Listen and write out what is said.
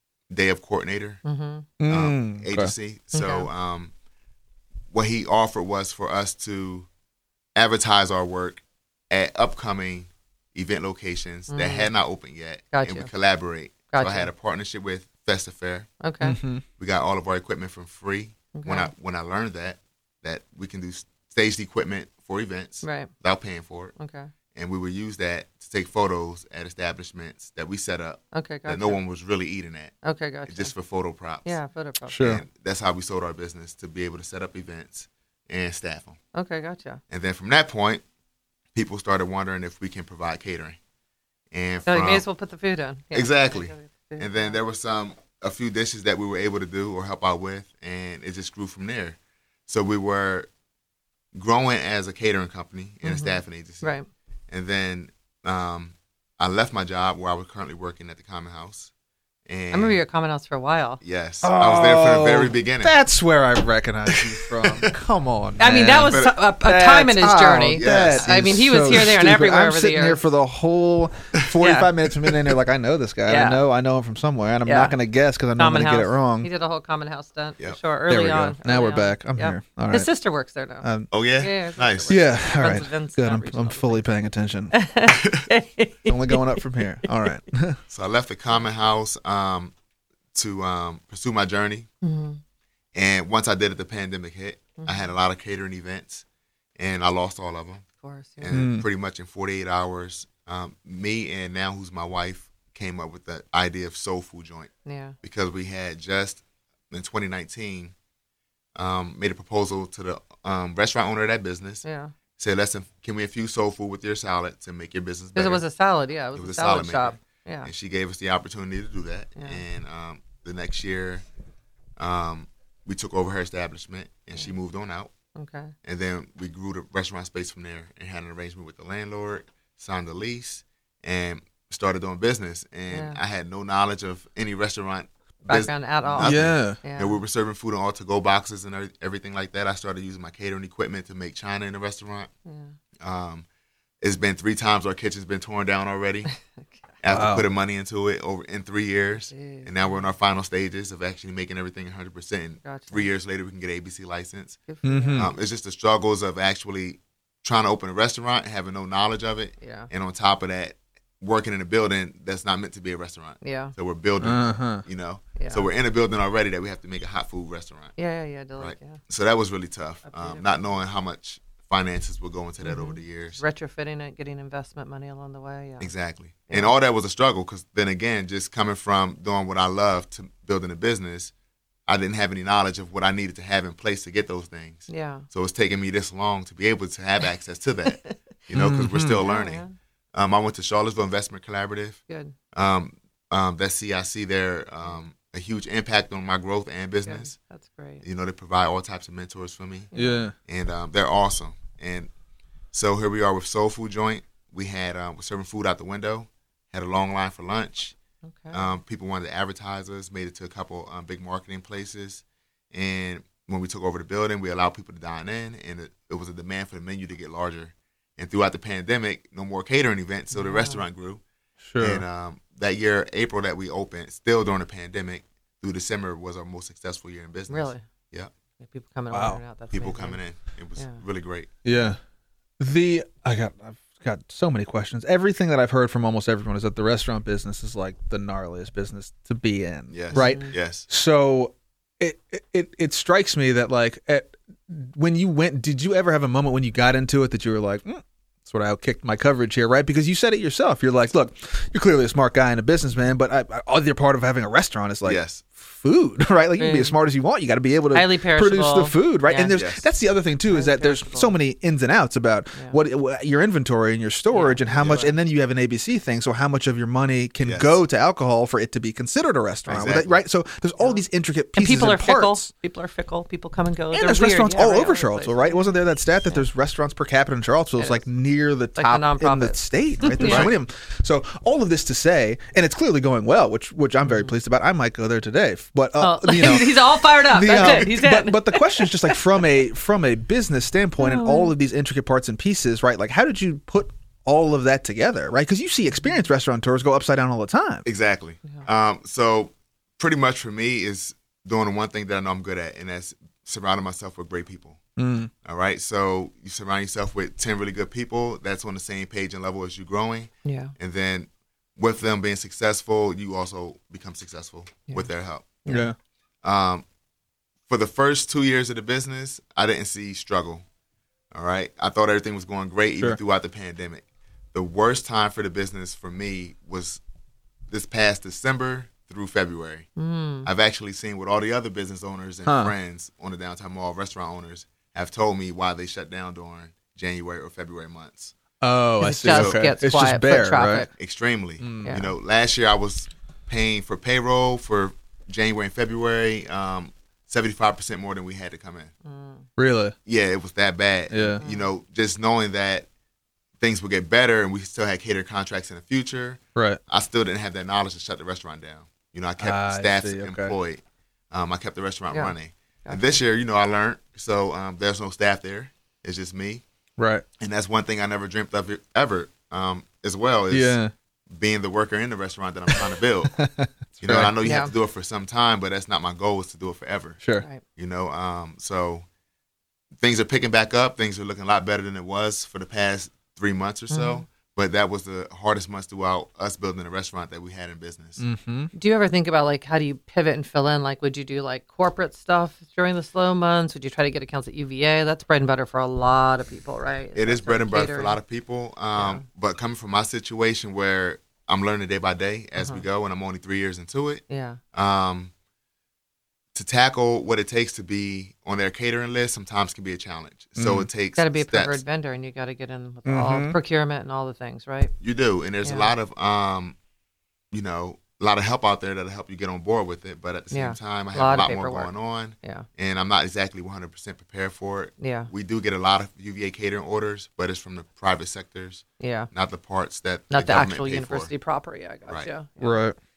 day of coordinator Mm-hmm. um, Mm, okay. agency. So Okay. um, what he offered was for us to advertise our work at upcoming event locations that had not opened yet, Got and you. we collaborate. So Got I had you. a partnership with Festa Fair. Okay. Mhm. We got all of our equipment from free. When I Okay. when I learned that that we can do s- staged equipment for events Right. without paying for it, Okay. and we would use that to take photos at establishments that we set up Okay. Gotcha. that no one was really eating at, Okay. Gotcha. just for photo props. yeah. Photo prop. Sure. And that's how we sold our business to be able to set up events and staff them. Okay. Gotcha. And then from that point, people started wondering if we can provide catering. And So you from- may as well put the food on. Yeah. Exactly. You gotta get the food. and then there were some a few dishes that we were able to do or help out with, and it just grew from there. So we were growing as a catering company and a staffing agency. Mm-hmm. Right. And then um, I left my job where I was currently working at the Common House. And I remember you Oh. were at Common House for a while. Yes, I was there for the very beginning. Oh, That's where I recognize you from. Come on. I mean, that was But- a, a time in his That's- oh, journey. yes. I mean, he was so here, there, and stupid. everywhere I'm over the sitting here years. for the whole 45 minutes. I'm in there like, I know this guy. Yeah. I know, I know him from somewhere, and I'm Yeah. not going to guess because I know I'm Common going to get it House. He wrong. did a whole Common House stunt Yep. for sure There early we go. on. now early we're on. back. I'm Yep. here. All His right. sister works there now. Um, Oh yeah, Yeah, that's nice. yeah. All Friends right. with Vince, Good. not I'm, regional. I'm fully paying attention. Only going up from here. All right. So I left the Common House um, to um, pursue my journey. Mm-hmm. And once I did it, the pandemic hit. I had a lot of catering events, and I lost all of them. Of course. yeah. And pretty much in 48 hours, um, me and now who's my wife came up with the idea of soul food joint Yeah. because we had just in 2019 um, made a proposal to the um, restaurant owner of that business. Yeah. Said, "Listen, can we infuse soul food with your salads and make your business Because better?" it was a salad. Yeah. It was, It was a a salad, salad shop. maker. Yeah. and she gave us the opportunity to do that. Yeah. And um, the next year, um, we took over her establishment, and she moved on out. Okay. And then we grew the restaurant space from there, and had an arrangement with the landlord, signed the lease, and started doing business. And Yeah. I had no knowledge of any restaurant bus- Background at all. Nothing. Yeah. Yeah. And we were serving food on all to go boxes and every- everything like that. I started using my catering equipment to make china in the restaurant. Yeah. Um, it's been three times our kitchen's been torn down already Okay. after Wow. putting money into it over in three years, Jeez. and now we're in our final stages of actually making everything 100. percent Gotcha. Three years later, we can get ABC license. Good for you. Mhm. Um, it's just the struggles of actually trying to open a restaurant, having no knowledge of it, Yeah. and on top of that, working in a building that's not meant to be a restaurant. Yeah. So we're building, Uh Uh-huh. huh. you know. Yeah. So we're in a building already that we have to make a hot food restaurant. Yeah. Yeah. Yeah. Dillick, Right. yeah. So that was really tough. Updated. Um, not knowing how much finances will go into that Mm-hmm. over the years. Retrofitting it, getting investment money along the way. Yeah. Exactly. And all that was a struggle because then again, just coming from doing what I love to building a business, I didn't have any knowledge of what I needed to have in place to get those things. Yeah. So it's taking me this long to be able to have access to that, you know, because we're still Yeah, learning. man. Um, I went to Charlottesville Investment Collaborative. Good. Um, um, that CIC, they're um, a huge impact on my growth and Good. business. That's great. You know, they provide all types of mentors for me Yeah. and um, they're awesome. And so here we are with Soul Food Joint. We had um, we're serving food out the window. had a long line for lunch. Okay. Um, people wanted to advertise us, made it to a couple um, big marketing places. And when we took over the building, we allowed people to dine in, and it, it was a demand for the menu to get larger. And throughout the pandemic, no more catering events, so the Wow. restaurant grew. Sure. And um, that year, April, that we opened, still during the pandemic, through December was our most successful year in business. really? Yeah. Like, people coming Wow. wow. out. That's People amazing. coming in. It was Yeah. really great. Yeah. The I got I've got so many questions. Everything that I've heard from almost everyone is that the restaurant business is like the gnarliest business to be in. Yes. Right. Yes. So it it it strikes me that like at, when you went, did you ever have a moment when you got into it that you were like, mm, that's what I kicked my coverage here, right? Because you said it yourself. You're like, look, you're clearly a smart guy and a businessman, but I, I, other part of having a restaurant is like. yes. Food, right? Like you can be Food. as smart as you want. You got to be able to Highly produce the perishable. food, right? Yeah. And there's Yes. that's the other thing too is Highly that there's perishable. so many ins and outs about Yeah. what, what your inventory and your storage and how much, Yeah. and then you have an ABC thing. So how much of your money can Yes. go to alcohol for it to be considered a restaurant, with it, Exactly. right? So there's all Yeah. these intricate And pieces people are fickle. parts. People are fickle. People come and go. And They're there's weird. restaurants Yeah, all right, over all Charlottesville, over the right? place. Wasn't there that stat that there's restaurants per capita in Charlottesville? It's It like near the like top the in the nonprofits. state, right? There's so Right. many of them. So all of this to say, and it's clearly going well, which which I'm very pleased about. I might go there today, but uh, Mm. Oh, you know, he's all fired up. the, That's um, it. He's in. but, but the question is just like from a from a business standpoint and Oh. all of these intricate parts and pieces, right? Like how did you put all of that together, right? Because you see experienced restaurateurs go upside down all the time. Exactly. Um, so pretty much for me is doing the one thing that I know I'm good at, and that's surrounding myself with great people. Mm. All right. So you surround yourself with ten really good people that's on the same page and level as you growing, yeah. and then with them being successful, you also become successful with their help. Yeah. Um, for the first two years of the business, I didn't see struggle. All right, I thought everything was going great Sure. even throughout the pandemic. The worst time for the business for me was this past December through February. I've actually seen what all the other business owners and Hmm. Huh. friends on the downtown mall restaurant owners have told me why they shut down during January or February months. Oh, It just gets quiet foot traffic. Extremely. Mm. Yeah. You know, last year I was paying for payroll for January and February, um, 75% more than we had to come in Really? yeah, it was that bad. Yeah. You know, just knowing that things would get better and we still had cater contracts in the future, Right. I still didn't have that knowledge to shut the restaurant down. You know, I kept Ah, I the staff see, okay. employed. Um, I kept the restaurant Yeah. running. And this year, you know, I learned. So um, there's no staff there. It's just me. Right. And that's one thing I never dreamt of ever um, as well is Yeah. being the worker in the restaurant that I'm trying to build. you know, and I know you Yeah. have to do it for some time, but that's not my goal is to do it forever Sure. Right. you know um so things are picking back up things are looking a lot better than it was for the past three months or so Mm-hmm. but that was the hardest months throughout us building a restaurant that we had in business Mm-hmm. Do you ever think about like how do you pivot and fill in? Like, would you do like corporate stuff during the slow months? Would you try to get accounts at UVA? That's bread and butter for a lot of people, right? it is bread and butter for a lot of people um Yeah. but coming from my situation where i'm learning day by day as Uh-huh. we go and i'm only three years into it Yeah. um to tackle what it takes to be on their catering list sometimes can be a challenge so it takes Got to Mm-hmm. be a steps. Mm-hmm. preferred vendor, and you got to get in with all the procurement and all the things, right? You do, and there's Yeah. a lot of um, you know, a lot of help out there that'll help you get on board with it. But at the same Yeah. time, I have Lot a of lot more paperwork. going on, Yeah. and I'm not exactly 100 percent prepared for it. Yeah. We do get a lot of UVA catering orders, but it's from the private sectors, Yeah. not the parts that Not the, government actual pay for. university proper. Yeah, I gotcha. Right. Yeah. Right.